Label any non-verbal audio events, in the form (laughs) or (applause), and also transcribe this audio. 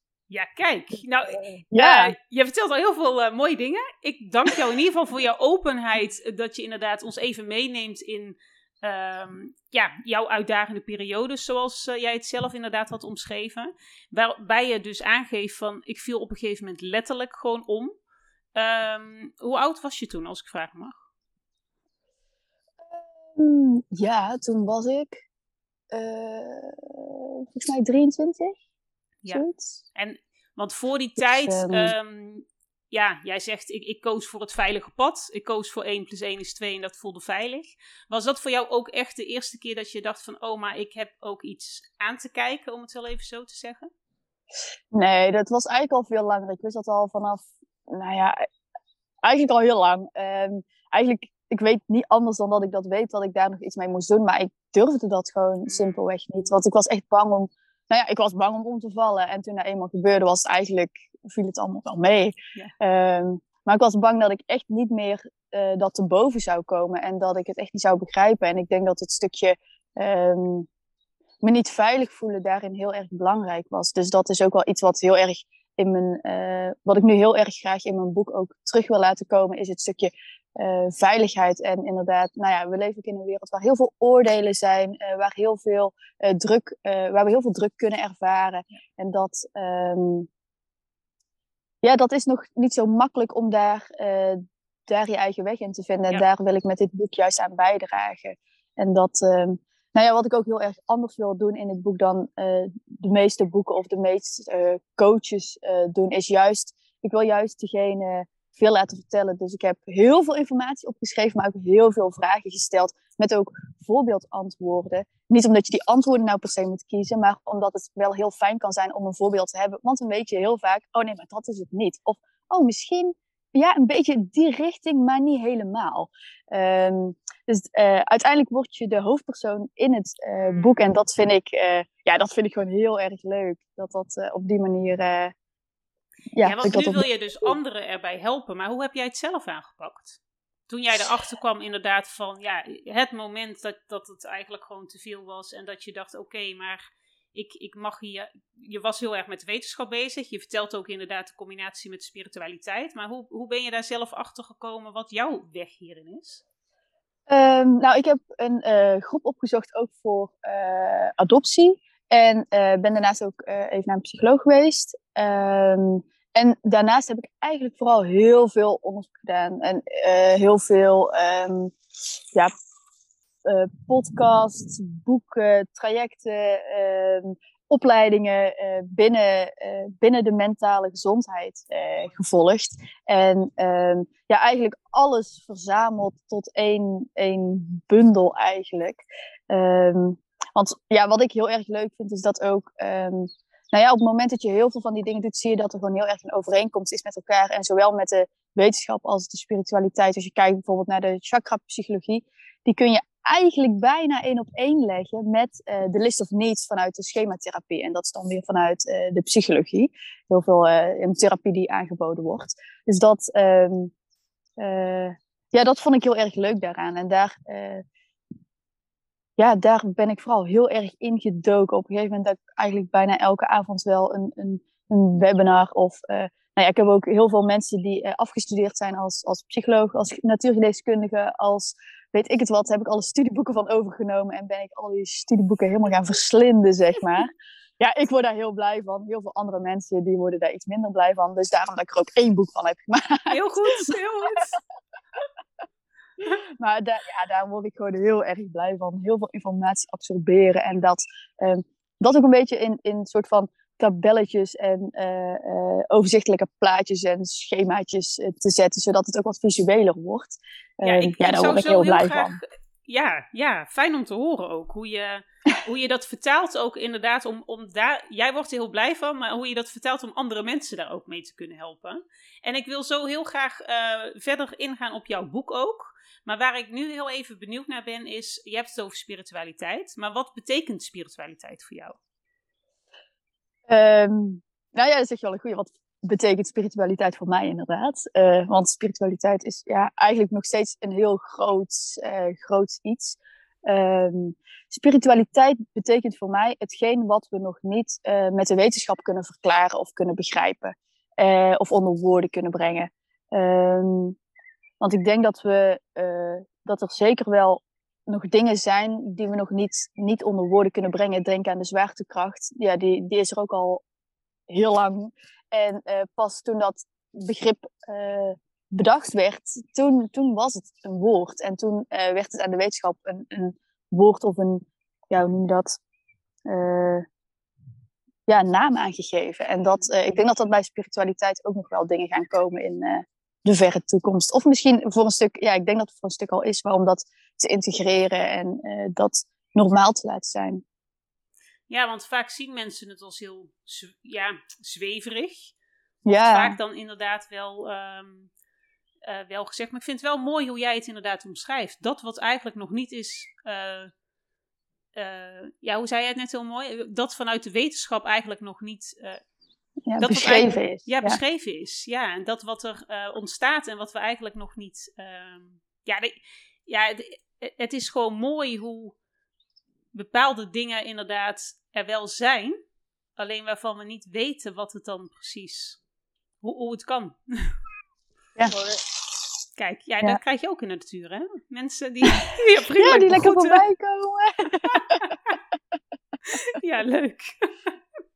Ja, kijk. Nou, ja. je vertelt al heel veel mooie dingen. Ik dank jou in ieder geval voor jouw openheid. Dat je inderdaad ons even meeneemt in um, ja, jouw uitdagende periodes, zoals uh, jij het zelf inderdaad had omschreven. Waarbij je dus aangeeft van, ik viel op een gegeven moment letterlijk gewoon om. Um, hoe oud was je toen, als ik vragen mag? Um, ja, toen was ik uh, volgens mij 23. Ja. Zoiets. En, want voor die tijd ja, jij zegt ik, ik koos voor het veilige pad. Ik koos voor 1 plus 1 is 2 en dat voelde veilig. Was dat voor jou ook echt de eerste keer dat je dacht van oh, maar ik heb ook iets aan te kijken, om het wel even zo te zeggen? Nee, dat was eigenlijk al veel langer. Ik wist dat al vanaf, nou ja, eigenlijk al heel lang. Um, eigenlijk, ik weet niet anders dan dat ik dat weet, dat ik daar nog iets mee moest doen. Maar ik durfde dat gewoon hmm. simpelweg niet. Want ik was echt bang om, nou ja, ik was bang om om te vallen. En toen dat eenmaal gebeurde, was het eigenlijk viel het allemaal wel mee. Ehm, maar ik was bang dat ik echt niet meer uh, dat te boven zou komen en dat ik het echt niet zou begrijpen. En ik denk dat het stukje um, me niet veilig voelen daarin heel erg belangrijk was. Dus dat is ook wel iets wat heel erg in mijn, uh, wat ik nu heel erg graag in mijn boek ook terug wil laten komen, is het stukje uh, veiligheid. En inderdaad, nou ja, we leven ook in een wereld waar heel veel oordelen zijn, uh, waar heel veel druk, waar we heel veel druk kunnen ervaren. En dat, um, ja, dat is nog niet zo makkelijk om daar, uh, daar je eigen weg in te vinden. En daar wil ik met dit boek juist aan bijdragen. En dat, uh, nou ja, wat ik ook heel erg anders wil doen in het boek dan uh, de meeste boeken of de meeste coaches doen, is juist, ik wil juist degene veel laten vertellen. Dus ik heb heel veel informatie opgeschreven, maar ook heel veel vragen gesteld. Met ook voorbeeldantwoorden. Niet omdat je die antwoorden nou per se moet kiezen, maar omdat het wel heel fijn kan zijn om een voorbeeld te hebben. Want dan weet je heel vaak, oh nee, maar dat is het niet. Of, oh misschien, ja, een beetje die richting, maar niet helemaal. Um, dus uh, uiteindelijk word je de hoofdpersoon in het uh, boek. En dat vind ik, uh, ja, dat vind ik gewoon heel erg leuk. Dat dat op die manier ja, ja want nu wil je dus anderen erbij helpen. Maar hoe heb jij het zelf aangepakt? Toen jij erachter kwam inderdaad van ja, het moment dat, dat het eigenlijk gewoon te veel was. En dat je dacht oké, maar ik, ik mag hier... Je was heel erg met wetenschap bezig. Je vertelt ook inderdaad de combinatie met spiritualiteit. Maar hoe, hoe ben je daar zelf achter gekomen wat jouw weg hierin is? Um, nou, ik heb een uh, groep opgezocht ook voor uh, adoptie. En uh, ben daarnaast ook even naar een psycholoog geweest. Um, en daarnaast heb ik eigenlijk vooral heel veel onderzoek gedaan. En uh, heel veel um, ja, uh, podcasts, boeken, trajecten, ehm, opleidingen uh, binnen, binnen de mentale gezondheid gevolgd. En ehm, ja, eigenlijk alles verzameld tot één, één bundel eigenlijk. Ehm, want ja, wat ik heel erg leuk vind is dat ook nou ja, op het moment dat je heel veel van die dingen doet, zie je dat er gewoon heel erg een overeenkomst is met elkaar. En zowel met de wetenschap als de spiritualiteit. Als je kijkt bijvoorbeeld naar de chakra-psychologie, die kun je eigenlijk bijna één op één leggen met uh, de list of needs vanuit de schematherapie. En dat is dan weer vanuit uh, de psychologie. Heel veel uh, therapie die aangeboden wordt. Dus dat, um, ja, dat vond ik heel erg leuk daaraan. En daar ja, daar ben ik vooral heel erg ingedoken. Op een gegeven moment dat ik eigenlijk bijna elke avond wel een, een, een webinar of... Uh, nou ja, ik heb ook heel veel mensen die uh, afgestudeerd zijn als, als psycholoog, als natuurgeneeskundige, als weet ik het wat, heb ik alle studieboeken van overgenomen en ben ik al die studieboeken helemaal gaan verslinden, zeg maar. (laughs) Ja, ik word daar heel blij van. Heel veel andere mensen die worden daar iets minder blij van. Dus daarom dat ik er ook één boek van heb gemaakt. Heel goed, heel goed. (laughs) (laughs) maar daar, ja, daar word ik gewoon heel erg blij van. Heel veel informatie absorberen. En dat, um, dat ook een beetje in, in soort van tabelletjes en uh, overzichtelijke plaatjes en schemaatjes uh, te zetten, zodat het ook wat visueler wordt. Ja, ehm, ik, ja daar word ik heel blij graag, van. Ja, ja, fijn om te horen ook. Hoe je, (laughs) hoe je dat vertaalt ook inderdaad om, om daar... Jij wordt er heel blij van, maar hoe je dat vertaalt om andere mensen daar ook mee te kunnen helpen. En ik wil zo heel graag verder ingaan op jouw boek ook. Maar waar ik nu heel even benieuwd naar ben, is: je hebt het over spiritualiteit, maar wat betekent spiritualiteit voor jou? Um, nou ja, dat zeg je wel een goede. Wat betekent spiritualiteit voor mij inderdaad? Uh, want spiritualiteit is ja, eigenlijk nog steeds een heel groot, uh, groot iets. Um, spiritualiteit betekent voor mij hetgeen wat we nog niet uh, met de wetenschap kunnen verklaren of kunnen begrijpen. of onder woorden kunnen brengen. Um, want ik denk dat, we, dat er zeker wel nog dingen zijn die we nog niet, niet onder woorden kunnen brengen. Denk aan de zwaartekracht. Ja, die, die is er ook al heel lang. En uh, pas toen dat begrip uh, bedacht werd, toen, toen was het een woord. En toen werd het aan de wetenschap een, een woord of een, ja, hoe noem je dat? ja, naam aangegeven. En dat, ik denk dat dat bij spiritualiteit ook nog wel dingen gaan komen in, de verre toekomst. Of misschien voor een stuk, ja, ik denk dat het voor een stuk al is, maar om dat te integreren en uh, dat normaal te laten zijn. Ja, want vaak zien mensen het als heel ja, zweverig. Ja. Vaak dan inderdaad wel, um, uh, wel gezegd. Maar ik vind het wel mooi hoe jij het inderdaad omschrijft. Dat wat eigenlijk nog niet is. Uh, ja, hoe zei jij het net heel mooi? Dat vanuit de wetenschap eigenlijk nog niet ja, dat beschreven is. Ja, beschreven is. Ja, en dat wat er uh, ontstaat en wat we eigenlijk nog niet. Uh, ja, de, ja de, het is gewoon mooi hoe bepaalde dingen inderdaad er wel zijn, alleen waarvan we niet weten wat het dan precies. Hoe, hoe het kan. Ja. (laughs) Kijk, ja, ja, dat krijg je ook in de natuur, hè? Mensen die, die, (laughs) ja, die lekker voorbij komen. (laughs) ja, leuk.